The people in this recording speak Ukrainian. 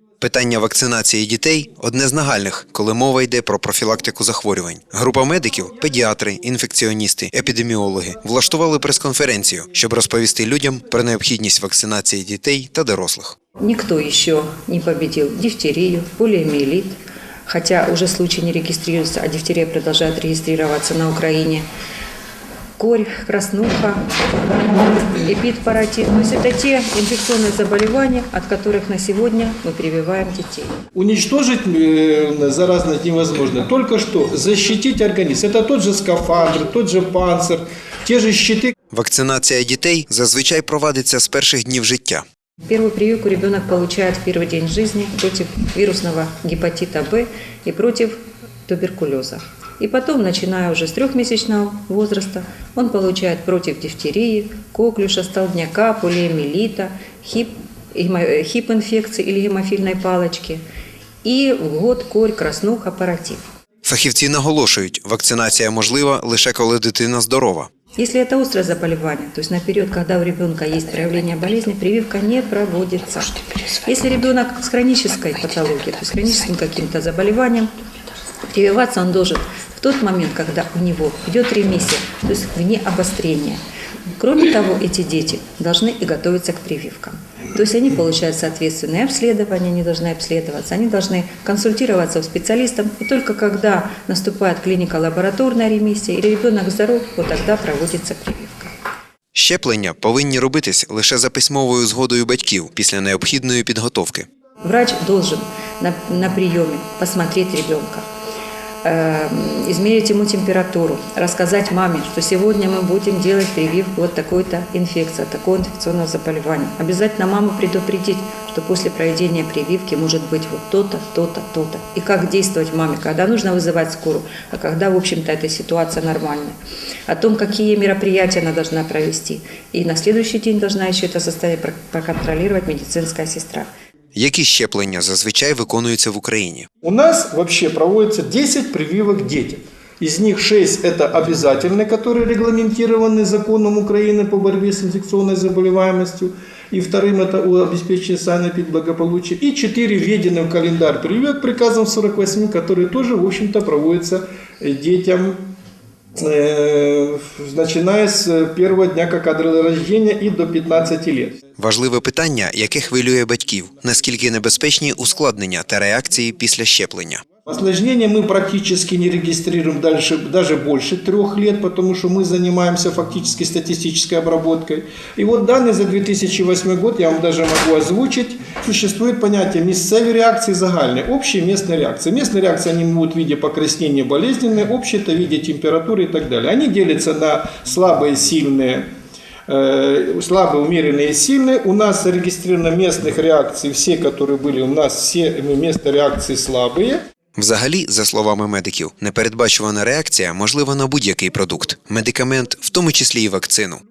Питання вакцинації дітей одне з нагальних, коли мова йде про профілактику захворювань. Група медиків, педіатри, інфекціоністи, епідеміологи влаштували прес-конференцію, щоб розповісти людям про необхідність вакцинації дітей та дорослих. Никто еще не победил дифтерию, полиомиелит, хотя уже случай не регистрируется, а дифтерия продолжает регистрироваться на Украине корь, краснуха, эпид паротит. То есть это те инфекционные заболевания, от которых на сегодня мы прививаем детей. Уничтожить э, заразность невозможно. Только что защитить организм. Это тот же скафандр, тот же панцир, те же щиты. Вакцинація дітей зазвичай проводится с первых днів життя. Первую прививку ребенок получает в первый день жизни против вирусного гепатита Б и против туберкулеза. И потом, начиная уже с трехмесячного возраста, он получает против дифтерии, коклюша, столбняка, полиомиелита, хип, хип-инфекции или гемофильной палочки. И в год корь, краснуха, паротит. Фахівці наголошують, вакцинація можлива лише коли дитина здорова. Если это острое заболевание, то есть на период, когда у ребенка есть проявление болезни, прививка не проводится. Если ребенок с хронической патологией, то есть хроническим каким-то заболеванием, прививаться он должен в тот момент, когда у него идет ремиссия, то есть вне обострения. Кроме того, эти дети должны и готовиться к прививкам. То есть они получают соответственное обследование, они должны обследоваться, они должны консультироваться у специалистом, И только когда наступает клинико-лабораторна ремиссия и ребенок здоров, вот тогда проводится прививка. Щеплення повинні робитись лише за письмовою згодою батьків після необхідної підготовки. Врач должен на, на прийомі посмотреть ребенка. Э, измерить ему температуру, рассказать маме, что сегодня мы будем делать прививку вот такой-то инфекции, такого инфекционного заболевания. Обязательно маму предупредить, что после проведения прививки может быть вот то-то, то-то, то-то. И как действовать маме, когда нужно вызывать скорую, а когда, в общем-то, эта ситуация нормальная. О том, какие мероприятия она должна провести. И на следующий день должна еще это состояние про- проконтролировать медицинская сестра. Які щеплення зазвичай виконуються в Україні? У нас вообще проводится 10 прививок детям. Из них 6 – это обязательные, которые регламентированы законом Украины по борьбе с инфекционной заболеваемостью. И вторым – это обеспечение санэпидблагополучия. И 4 введены в календарь прививок приказом 48, которые тоже, в общем-то, проводятся э, детям э, начиная с первого дня как кадрового рождения и до 15 лет. Важливе питання, яке хвилює батьків: наскільки небезпечні ускладнення та реакції після щеплення. Осложнения мы практически не регистрируем дальше, даже больше трех лет, потому что мы занимаемся фактически статистической обработкой. И вот данные за 2008 год я вам даже могу озвучить. Существует понятие місцевой реакции загальной, общей местной реакции. Местные реакции они могут в виде покраснения болезненной, общие это в виде температуры и так далее. Они делятся на слабые, сильные Э, слабые, умеренные и сильные. У нас зарегистрировано местных реакций, все, которые были у нас, все места реакции слабые. Взагалі, за словами медиків, непередбачувана реакція можлива на будь-який продукт медикамент, в тому числі і вакцину.